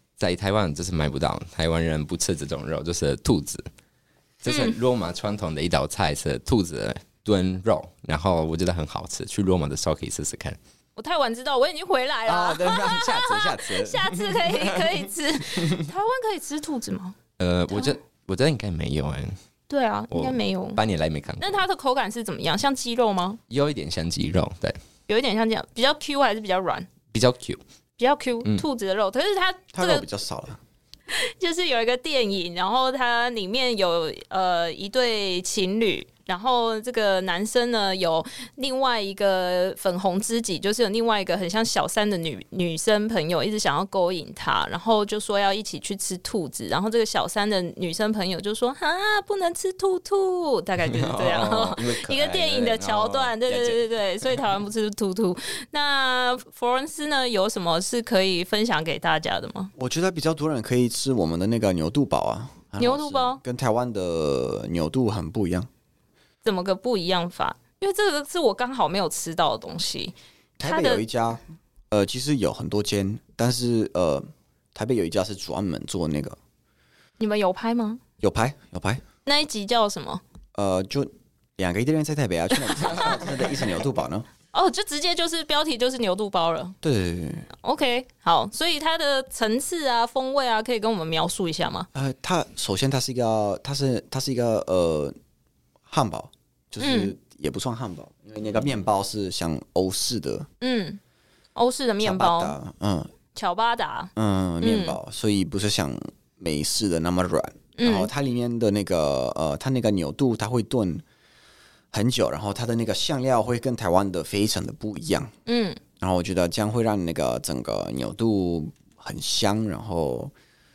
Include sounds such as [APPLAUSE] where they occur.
在台湾就是买不到，台湾人不吃这种肉，就是兔子，就是罗马传统的一道菜是兔子炖肉，然后我觉得很好吃，去罗马的时候可以试试看我太晚知道，我已经回来了。啊，对，那下次下次嗯 [LAUGHS] 下次可以可 [LAUGHS] 以吃，台湾可以吃兔子吗？呃，我觉得我觉得应该没有哎、对啊，我应该没有。八年来没看过那，它的口感是怎么样？像鸡肉吗？有一点像鸡肉，嗯对，有一点像这样，比较 Q 还是比较软？比较 Q。比较 Q，、嗯兔子的肉。可是它它这肉个比较少了，就是有一个电影，然后它里面有呃一对情侣。然后这个男生呢，有另外一个粉红知己，就是有另外一个很像小三的女女生朋友，一直想要勾引他，然后就说要一起去吃兔子。然后这个小三的女生朋友就说：“哈，不能吃兔兔。”大概就是这样。哦 [LAUGHS] 因为可爱啊一个电影的桥段，对对不对对对对对，所以台湾不吃兔兔。那佛伦斯呢，有什么是可以分享给大家的吗？我觉得比较多人可以吃我们的那个牛肚堡啊，很好吃牛肚包跟台湾的牛肚很不一样。怎么个不一样法？因为这个是我刚好没有吃到的东西。它台北的有一家，呃，其实有很多间，但是呃，台北有一家是专门做那个你们有拍吗？有牌有牌，那一集叫什么？呃，就两个意大利人在台北啊， [LAUGHS] 去哪里吃真的一层牛 [LAUGHS] 肚堡呢？哦，就直接就是标题就是牛肚包了。对对对对， OK，好，所以它的层次啊、风味啊，可以跟我们描述一下吗？呃，它首先它是一个，它是它是一个呃汉堡，就是嗯也不算汉堡，因为那个面包是像欧式的嗯，欧式的面 ciabatta，包，嗯巧巴达，嗯面包，所以不是像美式的那么软。然后嗯，它里面的那个呃，它那个牛肚它会炖很久，然后它的那个香料会跟台湾的非常的不一样。嗯，然后我觉得这样会让那个整个牛肚很香，然后